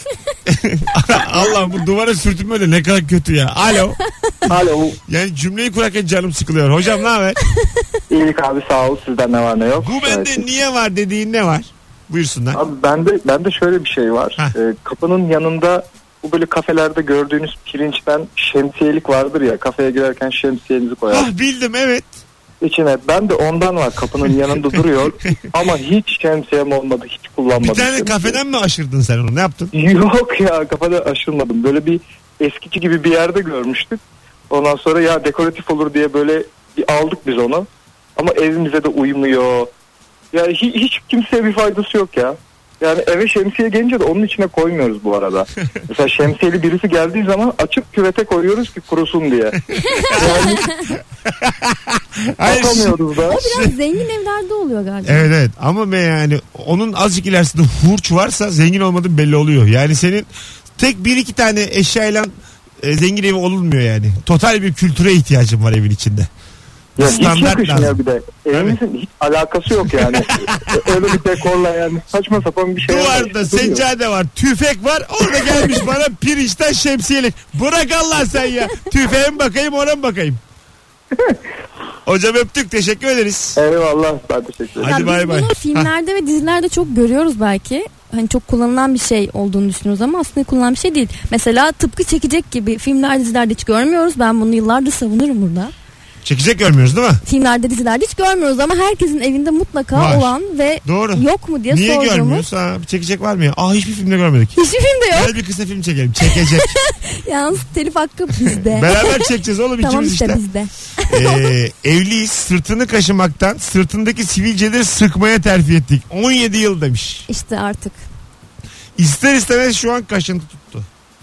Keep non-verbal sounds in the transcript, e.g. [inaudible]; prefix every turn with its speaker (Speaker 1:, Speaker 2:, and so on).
Speaker 1: [laughs] Allah bu duvara sürtünme de ne kadar kötü ya. Alo.
Speaker 2: Alo.
Speaker 1: Yani cümleyi kurarken canım sıkılıyor. Hocam ne haber?
Speaker 2: İyilik abi sağ ol sizden ne var ne yok.
Speaker 1: Bu bende niye var dediğin ne var? Buyursunlar.
Speaker 2: Abi bende, bende şöyle bir şey var. Ee, kapının yanında bu böyle kafelerde gördüğünüz pirinçten şemsiyelik vardır ya. Kafeye girerken şemsiyenizi koyar.
Speaker 1: Ah bildim evet.
Speaker 2: İçine ben de ondan var kapının yanında
Speaker 1: [laughs]
Speaker 2: duruyor. Ama hiç şemsiyem olmadı hiç
Speaker 1: Bir
Speaker 2: kullanmadım.
Speaker 1: tane kafeden mi aşırdın sen onu? Ne yaptın?
Speaker 2: [laughs] Yok ya kafada aşılmadım. Böyle bir eskici gibi bir yerde görmüştük. Ondan sonra ya dekoratif olur diye böyle bir aldık biz onu. Ama evimize de uymuyor. Yani hi- hiç kimseye bir faydası yok ya. Yani eve şemsiye gelince de onun içine koymuyoruz bu arada. Mesela şemsiyeli birisi geldiği zaman açıp küvete koyuyoruz ki kurusun diye. Yani
Speaker 1: Hayır,
Speaker 2: atamıyoruz da.
Speaker 3: O biraz zengin evlerde oluyor galiba.
Speaker 1: Evet evet ama be yani onun azıcık ilerisinde hurç varsa zengin olmadığın belli oluyor. Yani senin tek bir iki tane eşyayla e, zengin evi olunmuyor yani. Total bir kültüre ihtiyacın var evin içinde.
Speaker 2: Ya hiç
Speaker 1: Standart lazım.
Speaker 2: yakışmıyor bir de. Evimizin hiç alakası
Speaker 1: [laughs]
Speaker 2: yok yani. Öyle bir dekorla yani saçma sapan bir şey.
Speaker 1: Duvarda seccade var, tüfek var. Orada gelmiş
Speaker 2: [laughs]
Speaker 1: bana pirinçten şemsiyelik. Bırak Allah sen ya. Tüfeğe mi bakayım ona mı
Speaker 2: [laughs]
Speaker 1: bakayım? Hocam öptük teşekkür ederiz.
Speaker 2: Eyvallah ben teşekkür
Speaker 3: Ya
Speaker 1: Hadi
Speaker 3: biz
Speaker 1: bay bay.
Speaker 3: Bunu filmlerde ve dizilerde çok görüyoruz belki. Hani çok kullanılan bir şey olduğunu düşünüyoruz ama aslında kullanılan bir şey değil. Mesela tıpkı çekecek gibi filmler dizilerde hiç görmüyoruz. Ben bunu yıllardır savunurum burada.
Speaker 1: Çekecek görmüyoruz değil mi?
Speaker 3: Filmlerde dizilerde hiç görmüyoruz ama herkesin evinde mutlaka
Speaker 1: Var.
Speaker 3: olan ve
Speaker 1: Doğru.
Speaker 3: yok mu diye
Speaker 1: Niye
Speaker 3: sorduğumuz.
Speaker 1: görmüyoruz? Ha, bir çekecek var mı ya? Aa hiçbir filmde görmedik.
Speaker 3: Hiçbir filmde yok.
Speaker 1: Gel bir kısa film çekelim.
Speaker 3: [laughs]
Speaker 1: Çekecek.
Speaker 3: Yalnız telif hakkı bizde.
Speaker 1: Beraber çekeceğiz oğlum
Speaker 3: tamam
Speaker 1: ikimiz
Speaker 3: işte
Speaker 1: işte.
Speaker 3: bizde.
Speaker 1: Ee, evliyiz sırtını kaşımaktan sırtındaki sivilceleri sıkmaya terfi ettik. 17 yıl demiş.
Speaker 3: İşte artık.
Speaker 1: İster istemez şu an kaşıntı tuttu.